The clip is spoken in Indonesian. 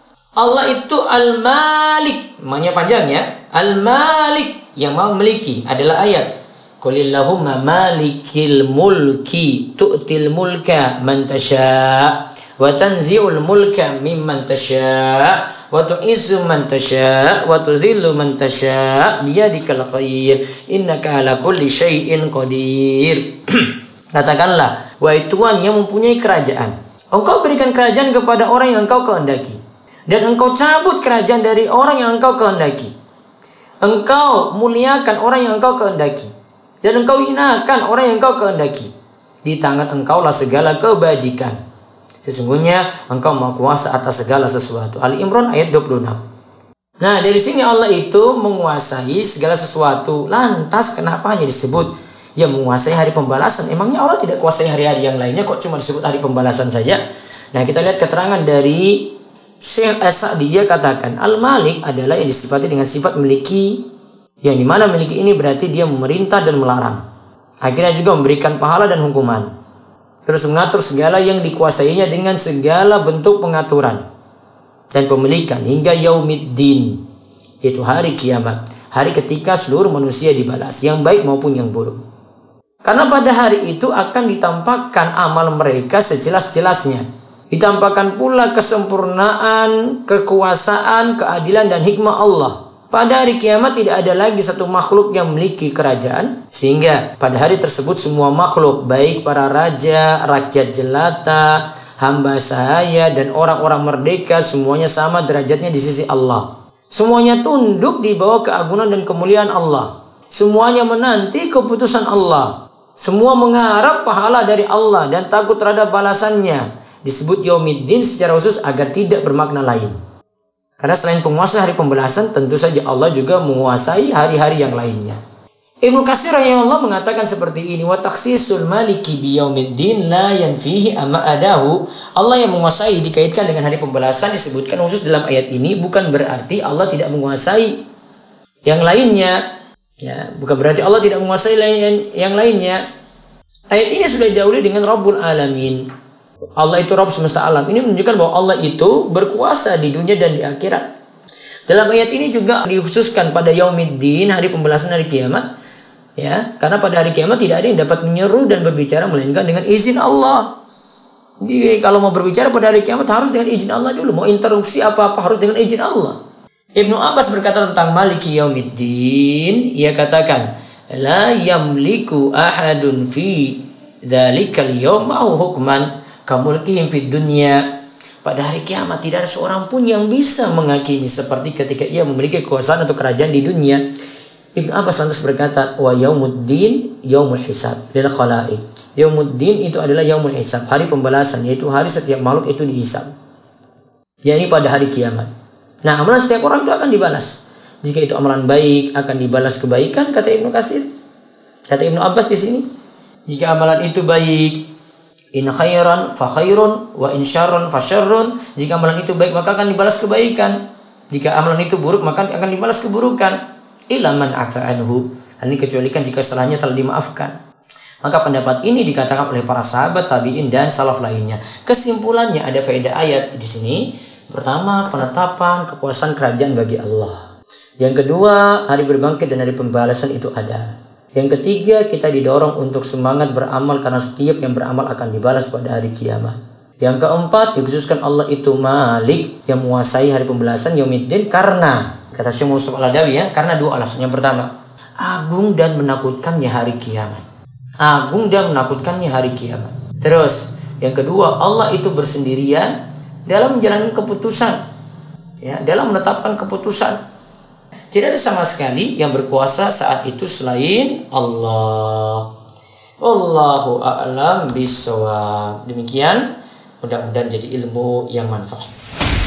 Allah itu Al-Malik, namanya panjang ya. Al-Malik yang mau memiliki adalah ayat Qulillahumma malikil mulki tu'til mulka man tasha' wa tanzi'ul mulka mimman tasha' wa tu'izzu man tasha' wa tudhillu man tasha' biyadikal khair. Innaka ala kulli syai'in qadir. Katakanlah wahai Tuhan yang mempunyai kerajaan engkau berikan kerajaan kepada orang yang engkau kehendaki. Dan engkau cabut kerajaan dari orang yang engkau kehendaki. Engkau muliakan orang yang engkau kehendaki. Dan engkau hinakan orang yang engkau kehendaki. Di tangan engkau lah segala kebajikan. Sesungguhnya engkau maha kuasa atas segala sesuatu. Ali Imran ayat 26. Nah, dari sini Allah itu menguasai segala sesuatu. Lantas kenapa hanya disebut yang menguasai hari pembalasan? Emangnya Allah tidak kuasai hari-hari yang lainnya kok cuma disebut hari pembalasan saja? Nah, kita lihat keterangan dari Syekh As-Sa'di dia katakan Al-Malik adalah yang disifati dengan sifat memiliki yang di mana memiliki ini berarti dia memerintah dan melarang. Akhirnya juga memberikan pahala dan hukuman. Terus mengatur segala yang dikuasainya dengan segala bentuk pengaturan dan pemilikan hingga yaumiddin. Itu hari kiamat. Hari ketika seluruh manusia dibalas. Yang baik maupun yang buruk. Karena pada hari itu akan ditampakkan amal mereka sejelas-jelasnya. Ditampakkan pula kesempurnaan, kekuasaan, keadilan dan hikmah Allah pada hari kiamat tidak ada lagi satu makhluk yang memiliki kerajaan sehingga pada hari tersebut semua makhluk baik para raja, rakyat jelata, hamba sahaya dan orang-orang merdeka semuanya sama derajatnya di sisi Allah. Semuanya tunduk di bawah keagungan dan kemuliaan Allah. Semuanya menanti keputusan Allah. Semua mengharap pahala dari Allah dan takut terhadap balasannya. Disebut yaumiddin secara khusus agar tidak bermakna lain. Karena selain penguasa hari pembalasan, tentu saja Allah juga menguasai hari-hari yang lainnya. Ibnu Katsir Allah mengatakan seperti ini, wa taksisul maliki biyaumiddin la yanfihi amma adahu. Allah yang menguasai dikaitkan dengan hari pembalasan disebutkan khusus dalam ayat ini bukan berarti Allah tidak menguasai Yang lainnya, ya bukan berarti Allah tidak menguasai yang lainnya. Ayat ini sudah didahului dengan Rabbul Alamin. Allah itu Rabb semesta alam. Ini menunjukkan bahwa Allah itu berkuasa di dunia dan di akhirat. Dalam ayat ini juga dikhususkan pada Yaumiddin, hari pembalasan hari kiamat. Ya, karena pada hari kiamat tidak ada yang dapat menyeru dan berbicara melainkan dengan izin Allah. Jadi kalau mau berbicara pada hari kiamat harus dengan izin Allah dulu. Mau interupsi apa-apa harus dengan izin Allah. Ibnu Abbas berkata tentang Maliki Yaumiddin, ia katakan, la yamliku ahadun fi dzalikal yawma hukman kamulkihim fid dunya. Pada hari kiamat tidak ada seorang pun yang bisa menghakimi seperti ketika ia memiliki kekuasaan atau kerajaan di dunia. Ibnu Abbas lantas berkata, wa yaumuddin yaumul hisab lil khalaiq. Yaumuddin itu adalah yaumul hisab, hari pembalasan, yaitu hari setiap makhluk itu dihisab. yakni pada hari kiamat. Nah, amalan setiap orang itu akan dibalas. Jika itu amalan baik, akan dibalas kebaikan, kata Ibnu Kasir. Kata Ibnu Abbas di sini. Jika amalan itu baik, in khairan fa khairun wa in syarran fa syarrun. Jika amalan itu baik, maka akan dibalas kebaikan. Jika amalan itu buruk, maka akan dibalas keburukan. Ilaman afa anhu. Ini kecualikan jika salahnya telah dimaafkan. Maka pendapat ini dikatakan oleh para sahabat tabi'in dan salaf lainnya. Kesimpulannya ada faedah ayat di sini. Pertama, penetapan kekuasaan kerajaan bagi Allah. Yang kedua, hari berbangkit dan hari pembalasan itu ada. Yang ketiga, kita didorong untuk semangat beramal karena setiap yang beramal akan dibalas pada hari kiamat. Yang keempat, dikhususkan Allah itu Malik yang menguasai hari pembalasan Yaumiddin karena kata Syekh Musa Al-Adawi ya, karena dua alasan. Yang pertama, agung dan menakutkannya hari kiamat agung dan menakutkannya hari kiamat. Terus, yang kedua, Allah itu bersendirian dalam menjalankan keputusan. Ya, dalam menetapkan keputusan. Tidak ada sama sekali yang berkuasa saat itu selain Allah. Wallahu a'lam bishawab. Demikian, mudah-mudahan jadi ilmu yang manfaat.